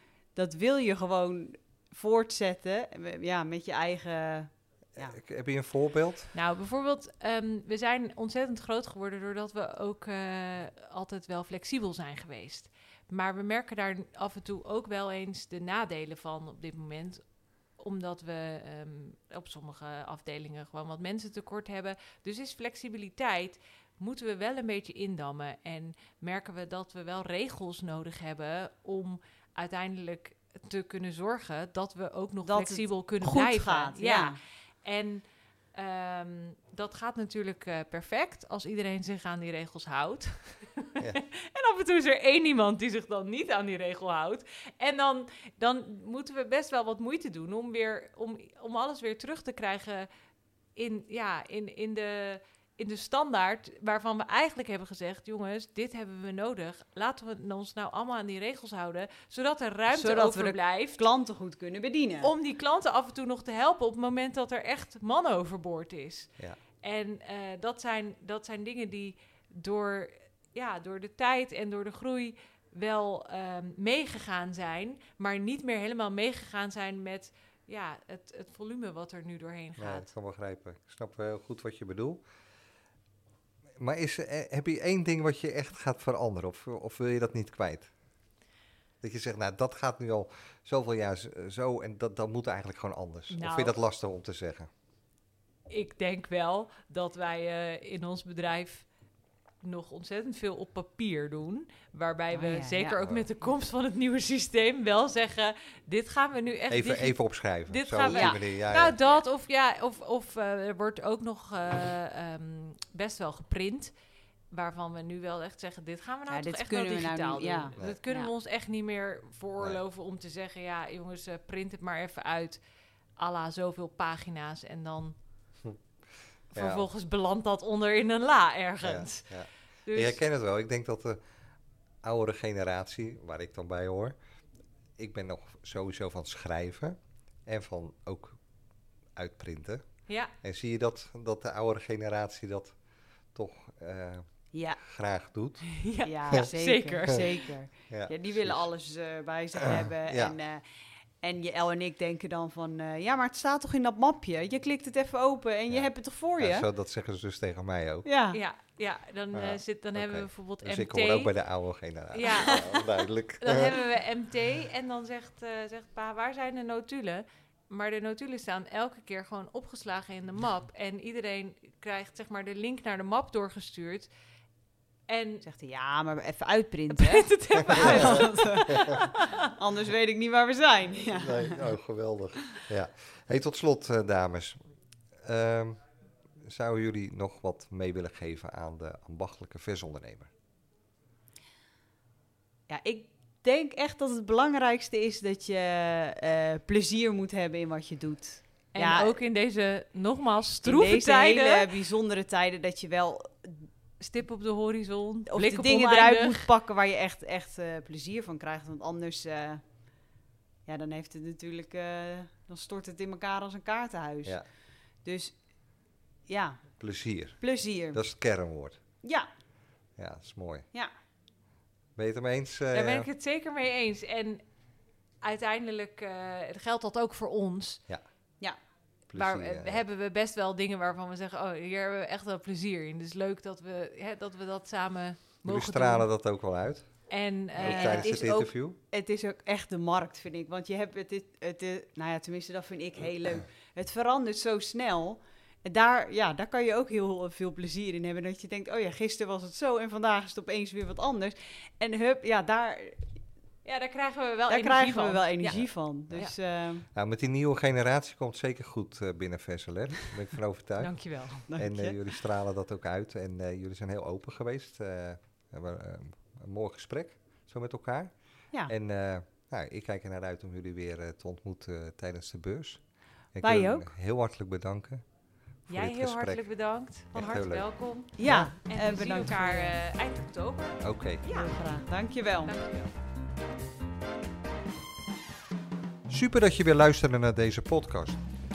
Dat wil je gewoon voortzetten, eh, ja, met je eigen... Ja. Ik- Heb je een voorbeeld? Nou, bijvoorbeeld, ehm, we zijn ontzettend groot geworden doordat we ook eh, altijd wel flexibel zijn geweest. Maar we merken daar af en toe ook wel eens de nadelen van op dit moment omdat we ehm, op sommige afdelingen gewoon wat mensen tekort hebben. Dus is flexibiliteit, moeten we wel een beetje indammen. En merken we dat we wel regels nodig hebben om uiteindelijk te kunnen zorgen dat we ook nog Dat het flexibel kunnen Goed blijven. gaat, ja. En ehm, dat gaat natuurlijk eh, perfect als iedereen zich aan die regels houdt. Ja. en af en toe is er één iemand die zich dan niet aan die regel houdt. En dan, dan moeten we best wel wat moeite doen om, weer, om, om alles weer terug te krijgen in, ja, in, in, de, in de standaard waarvan we eigenlijk hebben gezegd... jongens, dit hebben we nodig. Laten we ons nou allemaal aan die regels houden... zodat er ruimte Zodat we de overblijft Klanten goed kunnen bedienen. om die klanten af en toe nog te helpen op het moment dat er echt man overboord is. Ja. En eh, dat, zijn, dat zijn dingen die door, ja, door de tijd en door de groei wel ehm, meegegaan zijn, maar niet meer helemaal meegegaan zijn met ja, het, het volume wat er nu doorheen Ja, gaat. ik kan begrijpen. Ik snap heel goed wat je bedoelt. Maar is, eh, heb je één ding wat je echt gaat veranderen? Of, of wil je dat niet kwijt? Dat je zegt, nou, dat gaat nu al zoveel jaar zo en dat, dat moet eigenlijk gewoon anders. of vind Nou. je dat lastig om te zeggen? Ik denk wel dat wij eh, in ons bedrijf nog ontzettend veel op papier doen. Waarbij Oh we, ja, zeker ja. ook met de komst van het nieuwe systeem, wel zeggen: dit gaan we nu echt. Even, digi- even opschrijven. dit zo gaan we- ja. nou, ja. dat of ja, of, of eh, er wordt ook nog eh, ehm, best wel geprint. Waarvan we nu wel echt zeggen: dit gaan we nou Ja, toch dit echt wel we nou digitaal niet- doen. ja. Nee. Dat kunnen we ons echt niet meer veroorloven om te zeggen: ja, jongens, eh, print het maar even uit. à la zoveel pagina's. En dan Ja. vervolgens belandt dat onder in een la ergens. Ja, ja. Dus, Ik herken het wel. Ik denk dat de oudere generatie, waar ik dan bij hoor, ik ben nog sowieso van schrijven en van ook uitprinten. ja, En zie je dat, dat de oudere generatie dat toch eh, Ja, graag doet? ja. ja, zeker. zeker. zeker. Ja, Ja, die precies. willen alles eh, bij zich hebben. Ja. En, eh, en je El en ik denken dan van... eh, ja, maar het staat toch in dat mapje? Je klikt het even open en je hebt het toch voor Ja, je? zo, dat zeggen ze dus tegen mij ook. Ja. Ja, ja, dan, Ja, eh, zit, dan hebben we bijvoorbeeld Dus MT. ik hoor ook bij de oude generatie. Ja. duidelijk. Dan hebben we MT en dan zegt, eh, zegt pa, waar zijn de notulen? Maar de notulen staan elke keer gewoon opgeslagen in de map. En iedereen krijgt zeg maar de link naar de map doorgestuurd. En Zegt hij, ja, maar even uitprinten. print het even uit. Anders weet ik niet waar we zijn. Ja. Nee, oh, geweldig. Ja. Hey, tot slot, eh, dames. Ehm, zouden jullie nog wat mee willen geven aan de ambachtelijke versondernemer? ja, ik denk echt dat het belangrijkste is dat je eh, plezier moet hebben in wat je doet. En Ja, ook in deze nogmaals in stroeve deze tijden. hele bijzondere tijden dat je wel stip op de horizon, Of de dingen oneindig. eruit moet pakken waar je echt, echt eh, plezier van krijgt. Want anders, eh, ja, dan heeft het natuurlijk, eh, dan stort het in elkaar als een kaartenhuis. Ja. Dus ja, Plezier. plezier. Dat is het kernwoord. Ja, Ja, dat is mooi. Ja. Ben je het ermee eens? eh, Daar ben ik het zeker mee eens. En uiteindelijk eh, geldt dat ook voor ons. Plezier, Maar eh, ja. hebben we best wel dingen waarvan we zeggen... oh, hier hebben we echt wel plezier in. Dus leuk dat we, hè, dat, we dat samen mogen stralen doen. dat ook wel uit. En ook eh, tijdens het het is ook- interview. het is ook echt de markt, vind ik. Want je hebt het, het, het, eh, nou ja, tenminste, dat vind ik heel leuk. Het verandert zo snel. En daar, ja, daar kan je ook heel veel plezier in hebben. Dat je denkt, oh ja, gisteren was het zo en vandaag is het opeens weer wat anders. En hup, ja, daar, ja, daar krijgen we wel daar energie krijgen van. we wel Ja. energie van. Dus eh, Nou, met die nieuwe generatie komt het zeker goed eh, binnen Versalet. Daar ben ik van overtuigd. Dankjewel. dank En eh, jullie stralen dat ook uit. En eh, jullie zijn heel open geweest. Eh, we hebben een mooi gesprek zo met elkaar. ja, En eh, nou, ik kijk er naar uit om jullie weer te ontmoeten tijdens de beurs. Ik Wij wil jullie ook. Heel hartelijk bedanken. voor Jij dit heel gesprek. hartelijk bedankt. Van Echt harte welkom. ja, En en we zien bedankt elkaar eh, eind oktober. Oké. Ja, heel graag. Dankjewel. dankjewel. Super dat je weer luisterde naar deze podcast.